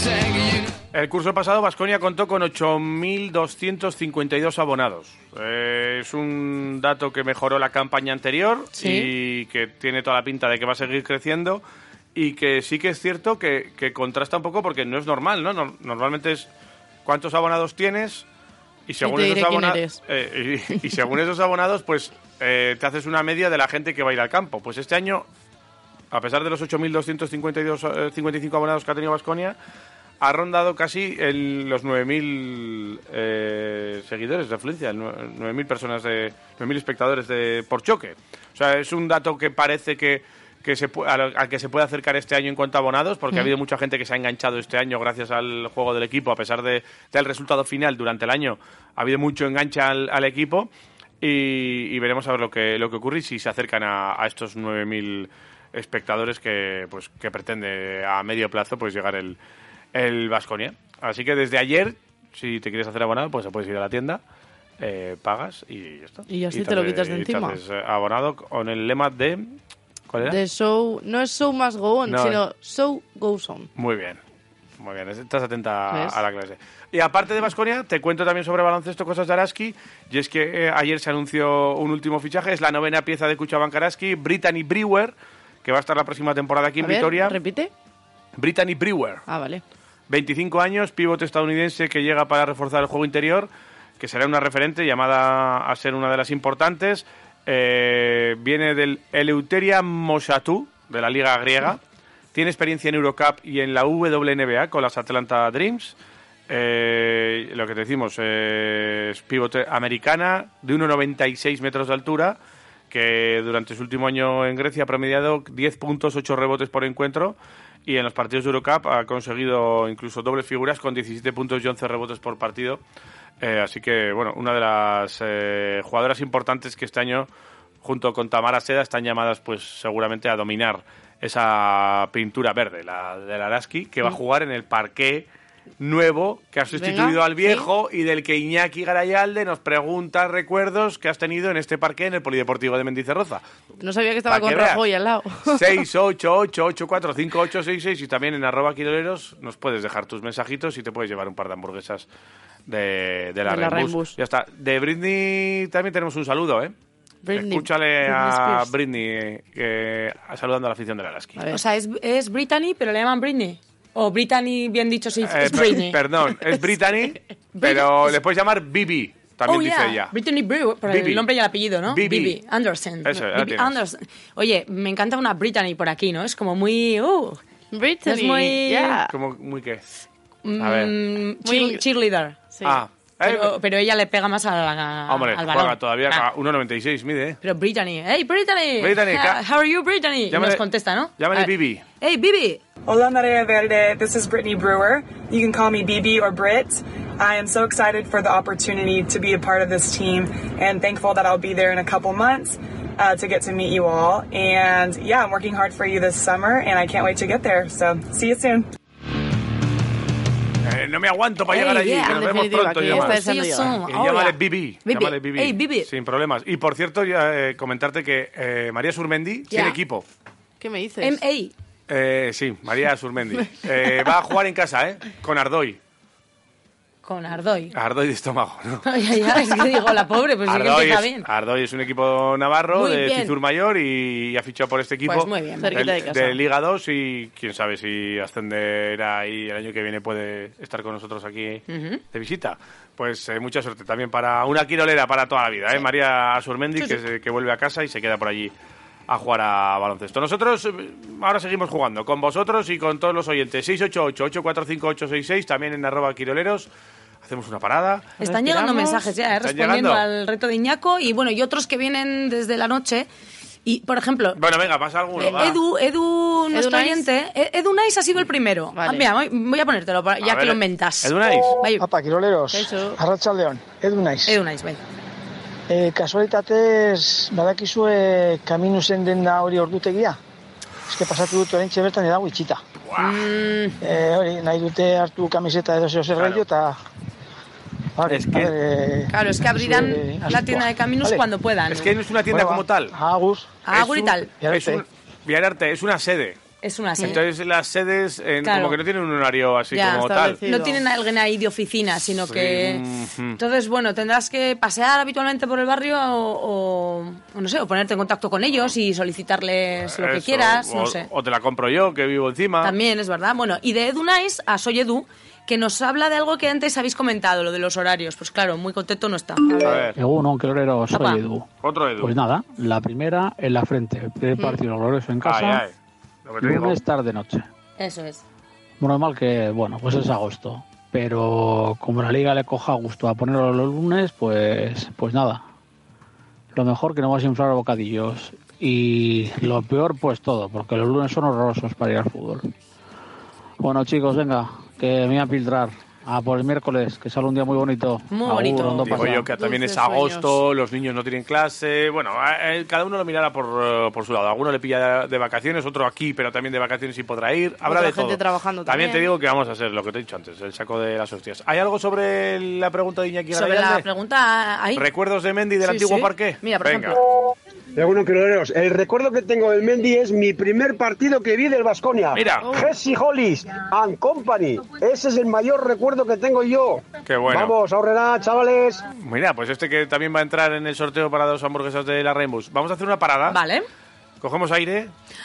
El curso pasado, Vasconia contó con 8.252 abonados. Eh, es un dato que mejoró la campaña anterior y que tiene toda la pinta de que va a seguir creciendo. Y que sí que es cierto que, que contrasta un poco porque no es normal, ¿no? Nor- normalmente es cuántos abonados tienes y según, te esos, diré quién abona- eres. eh, y- y según esos abonados, pues eh, te haces una media de la gente que va a ir al campo. Pues este año a pesar de los 8.252 eh, 55 abonados que ha tenido Vasconia, ha rondado casi el- los 9.000 eh, seguidores de afluencia, el nue- 9.000 personas, de 9.000 espectadores de, por choque. O sea, es un dato que parece que, que se, pu- al, al que se puede acercar este año en cuanto a abonados, porque ha habido mucha gente que se ha enganchado este año gracias al juego del equipo, a pesar de- del resultado final durante el año, ha habido mucho enganche al- al equipo y, y veremos a ver lo que, lo que ocurre y si se acercan a, a estos 9.000 espectadores que, pues, que pretende a medio plazo pues llegar el, el Vasconia. Así que desde ayer, si te quieres hacer abonado, pues puedes ir a la tienda, eh, pagas y ya está. Y ya sí te lo hace- quitas de y encima. haces, eh, abonado con el lema de... ¿Cuál era? De show, no es show más go on, No. sino show goes on. Muy bien. Muy bien, estás atenta ¿Ves? a la clase. Y aparte de Vasconia, te cuento también sobre baloncesto cosas de Araski. Y es que eh, ayer se anunció un último fichaje, es la novena pieza de Cuchabanca Araski, Brittany Brewer, que va a estar la próxima temporada aquí en A ver, Vitoria. ¿Repite? Brittany Brewer. Ah, vale. 25 años, pivote estadounidense que llega para reforzar el juego interior, que será una referente llamada a ser una de las importantes. Eh, viene del Eleuteria Moshatou, de la liga griega. Tiene experiencia en Eurocup y en la WNBA con las Atlanta Dreams. Eh, lo que te decimos eh, es pivote americana de 1,96 metros de altura que durante su último año en Grecia ha promediado 10 puntos, 8 rebotes por encuentro y en los partidos de Eurocup ha conseguido incluso dobles figuras con 17 puntos y 11 rebotes por partido. Eh, así que, bueno, una de las eh, jugadoras importantes que este año, junto con Tamara Seda, están llamadas pues seguramente a dominar esa pintura verde, la del Araski, que va a jugar en el parqué nuevo que ha sustituido Venga, al viejo y del que Iñaki Garayalde nos pregunta recuerdos que has tenido en este parque en el Polideportivo de Mendizorroza. No sabía que Pa' estaba que con veas. Rajoy al lado. 688845866 y también en arroba quiroleros nos puedes dejar tus mensajitos y te puedes llevar un par de hamburguesas de, de la, De la Rainbus. Rainbus. Ya está. De Britney también tenemos un saludo, ¿eh? Britney- Escúchale Britney a Spears. Britney eh, eh, saludando a la afición de Alaski. A ver. O sea, es, es Brittany, pero le llaman Britney. O Brittany, bien dicho, sí, Eh, es per- Britney. Perdón, es Brittany, pero le puedes llamar Bibi, también oh, dice yeah. ella. Brittany Brewer, por Bibi. el nombre y el apellido, ¿no? Bibi. Anderson. Eso, la Bibi tienes. Anderson. Oye, me encanta una Brittany por aquí, ¿no? Es como muy... Uh, Brittany. Es muy- ya. ¿Cómo, muy qué? A ver. Mm, cheer- Muy- cheerleader. Ah. Pero, ah, pero ella le pega más a la- Hombre, al juega balón. todavía a 1,96 mide, ¿eh? Pero Brittany, hey Brittany, Brittany, ca- how are you Brittany? Y Llámale- nos contesta, ¿no? Llámale A- Bibi. Hey Bibi, Hola Maria Verde, this is Brittany Brewer. You can call me BB or Brit. I am so excited for the opportunity to be a part of this team and thankful that I'll be there in a couple months uh, to get to meet you all. And yeah, I'm working hard for you this summer and I can't wait to get there. So see you soon. Eh, no me aguanto para Hey, llegar allí. yeah. que nos En vemos definitiva, pronto, que ya llámale. está deseando Eh, yo. llámale Hola. Bibi. Bibi. Llámale Bibi. Hey, Bibi. Sin problemas. Y por cierto, ya, eh, comentarte que eh, María Surmendi tiene equipo. ¿Qué me Pues- dices? M.A. Eh, sí, María Surmendi. Eh, va a jugar en casa, ¿eh? Con Ardoy. con Ardoy. Ardoy de estómago, ¿no? ya, ya, es que digo, la pobre, pues sí que Ardoy empieza es, ah, bien. Ardoy es un equipo navarro Muy de bien. Cizur Mayor y ha fichado por este equipo Pues muy bien, del- cerquita de de, casa. Liga 2 y quién sabe si ascenderá y el año que viene puede estar con nosotros aquí Ujú. de visita. Pues eh, mucha suerte también para una quirolera para toda la vida, ¿eh? María Surmendi Sí, que, sí. se- que vuelve a casa y se queda por allí a jugar a baloncesto. Nosotros eh, ahora seguimos jugando con vosotros y con todos los oyentes. 688-845-866, también en arroba quiroleros. Hacemos una parada. Están llegando mensajes ya, eh, Están respondiendo llegando. al reto de Iñaco y bueno, y otros que vienen desde la noche. Y, por ejemplo, Bueno, venga, pasa alguno. Eh, va. Edu, Edu, nuestro Nice. oyente, eh, Edu Nice ha sido el primero. Ah, mira, voy, voy a ponértelo para- ya A que ver, lo inventas. Edu Nice. Bai, Apa, kiroleros, Kaixo. arratsaldeon, león, edu naiz. Edu Nice, bai. E, kasualitatez, badakizue kaminu zen denda hori ordutegia? Eske pasatu dut orain bertan edago itxita. E, hori, nahi dute hartu kamiseta edo zeo zer gehiago, eta... Vale, Es que- eh, Claro, es que abrirán eh, la tienda de Caminos Vale. cuando puedan. Es que no es una tienda Bueno, como tal. Agus. Agur Ah, y ah, Es tal. un- Es un, Villararte, es una sede. Es una serie. Entonces las sedes en- Claro. como que no tienen un horario así Ya, como tal. no tienen a alguien ahí de oficina, sino Sí, que... ujú. Entonces, bueno, tendrás que pasear habitualmente por el barrio o, o- o no sé, o ponerte en contacto con ellos y solicitarles lo que Eso, quieras, o, no sé. O te la compro yo, que vivo encima. También es verdad. Bueno, y de Edu Nice a Soy Edu, que nos habla de algo que antes habéis comentado, lo de los horarios. Pues claro, muy contento no está. A ver, Egunon, Clorero, soy Apa. Edu. otro Edu. Pues nada, la primera en la frente, el Mm. primer partido glorioso en casa, Ay, ay. Lo que te digo. lunes, tarde, noche. Eso es. Normal que, bueno, pues es agosto, pero como la liga le coja gusto a ponerlo los lunes, pues, pues nada. Lo mejor que no vas a inflar bocadillos y lo peor pues todo, porque los lunes son horrorosos para ir al fútbol. Bueno chicos, venga, que me voy a filtrar. A por el miércoles, que sale un día muy bonito. Muy Agur, bonito. ondo Digo pasa. yo que también Dulces es agosto, los niños no tienen clase. Bueno, eh, eh, cada uno lo mirará por, eh, por su lado. Alguno le pilla de vacaciones, otro aquí, pero también de vacaciones y podrá ir. Habrá Otra de todo. gente trabajando te también. digo que vamos a hacer lo que te he dicho antes, el saco de las hostias. ¿Hay algo sobre la pregunta de Iñaki Sobre la Garayalde? pregunta ahí. ¿Recuerdos de Mendy del Sí, antiguo sí. parque? Mira, por Venga. ejemplo. Algunos quiroleros. El recuerdo que tengo del Mendy es mi primer partido que vi del Vasconia. Mira. Oh. Jesse Hollis and Company. Ese es el mayor recuerdo que tengo yo. Qué bueno. Vamos, ahorrera, chavales. Mira, pues este que también va a entrar en el sorteo para dos hamburguesas de la Rainbows. Vamos a hacer una parada. Vale. Cogemos aire